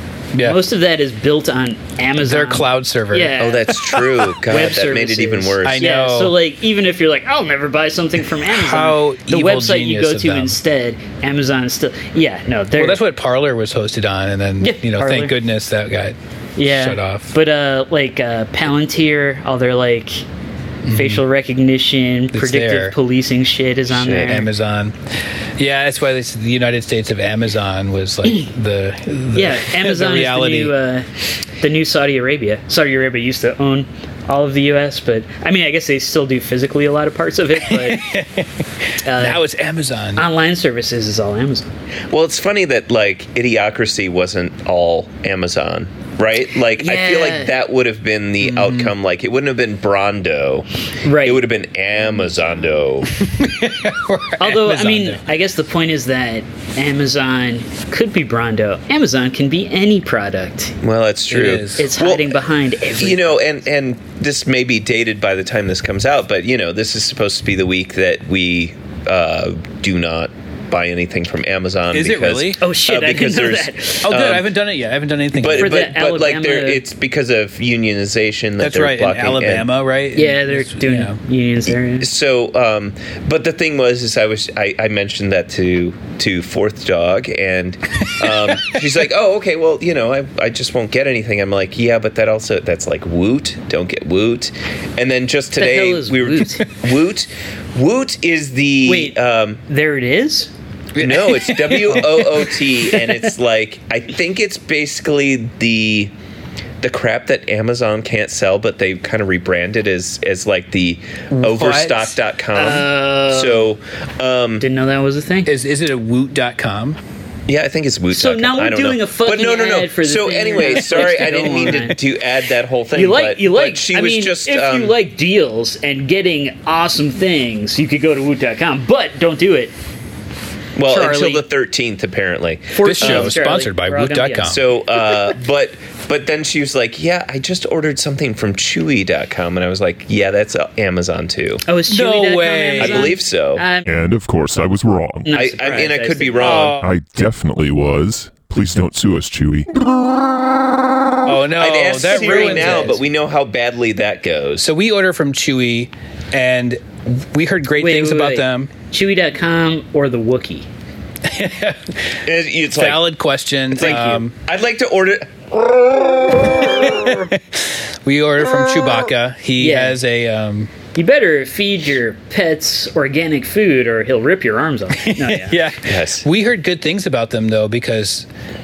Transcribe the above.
Yeah. Most of that is built on Amazon. their cloud server. Yeah. Oh, that's true. God, that made it even services. worse. I Yeah, know. so like even if you're like, I'll never buy something from Amazon, How the evil website you genius go of to them. instead, Amazon is still yeah, no, they're Well, that's what Parlor was hosted on, and then Yeah, you know, Parler. thank goodness that got yeah. shut off. But uh like uh Palantir, all their like facial recognition, predictive Mm-hmm. there. policing shit is on Shit, there. Amazon, yeah, that's why this, the United States of Amazon was like the, the yeah, Amazon the reality. is the new, uh, the new Saudi Arabia. Saudi Arabia used to own all of the U.S., but I mean, I guess they still do physically a lot of parts of it. But now it's Amazon. online services is all Amazon. Well, it's funny that like Idiocracy wasn't all Amazon, right? Like I feel Yeah. like that would have been the Mm-hmm. outcome. Like it wouldn't have been Brando, Right. It would have been Amazondo. Although, Amazon I mean, though. I guess the point is that Amazon could be Brando. Amazon can be any product. well, that's true. is. It's Well, hiding behind everything. you know and and this may be dated by the time this comes out but you know this is supposed to be the week that we uh, do not buy anything from amazon Is it really? oh shit, uh, I didn't because know there's- that. oh, good. um, I haven't done it yet. I haven't done anything. but For but, the but like there Alabama- it's because of unionization that that's they're right in blocking and- Alabama, right? Yeah, they're It's- doing yeah. unions there. so um, but the thing was is i was i, I mentioned that to to fourth dog and um, she's like oh okay well you know I, I just won't get anything i'm like yeah but that also that's like woot don't get woot and then just the today hell is we were woot? woot woot is the Wait. um, There it is. no it's w-o-o-t and it's like i think it's basically the the crap that Amazon can't sell, but they've kind of rebranded as as like the overstock.com. Oh. so um Didn't know that was a thing. Is is it a woot.com? yeah, I think it's Woot. So now we're I don't doing know. a fucking But no, no, no. ad for the so thing anyway, that sorry, I I didn't go mean to, on. to add that whole thing. you like but, you like But she I was mean, just if um, you like deals and getting awesome things, you could go to woot.com, but don't do it. well Charlie. until the thirteenth apparently. This show is sponsored by Woot.com. So, uh, but but then she was like, "Yeah, I just ordered something from Chewy.com," and I was like, "Yeah, that's uh, Amazon too." Oh, is No Chewy.com way. I I Amazon? Uh, believe so. I'm And of course, I was wrong. not I, I mean, surprised, I could be see. Oh. wrong. I definitely was. Please don't sue us, Chewy. Oh no, I'd ask that Siri ruins now, it. but we know how badly that goes. so we order from Chewy, and we heard great Wait, things wait, about wait. them. Chewy.com or the Wookiee? It's, it's like, Valid question. thank Um, you. I'd like to order. We order from Chewbacca. He Yeah. has a. Um, You better feed your pets organic food or he'll rip your arms off. No, yeah. yeah. Yes. We heard good things about them though because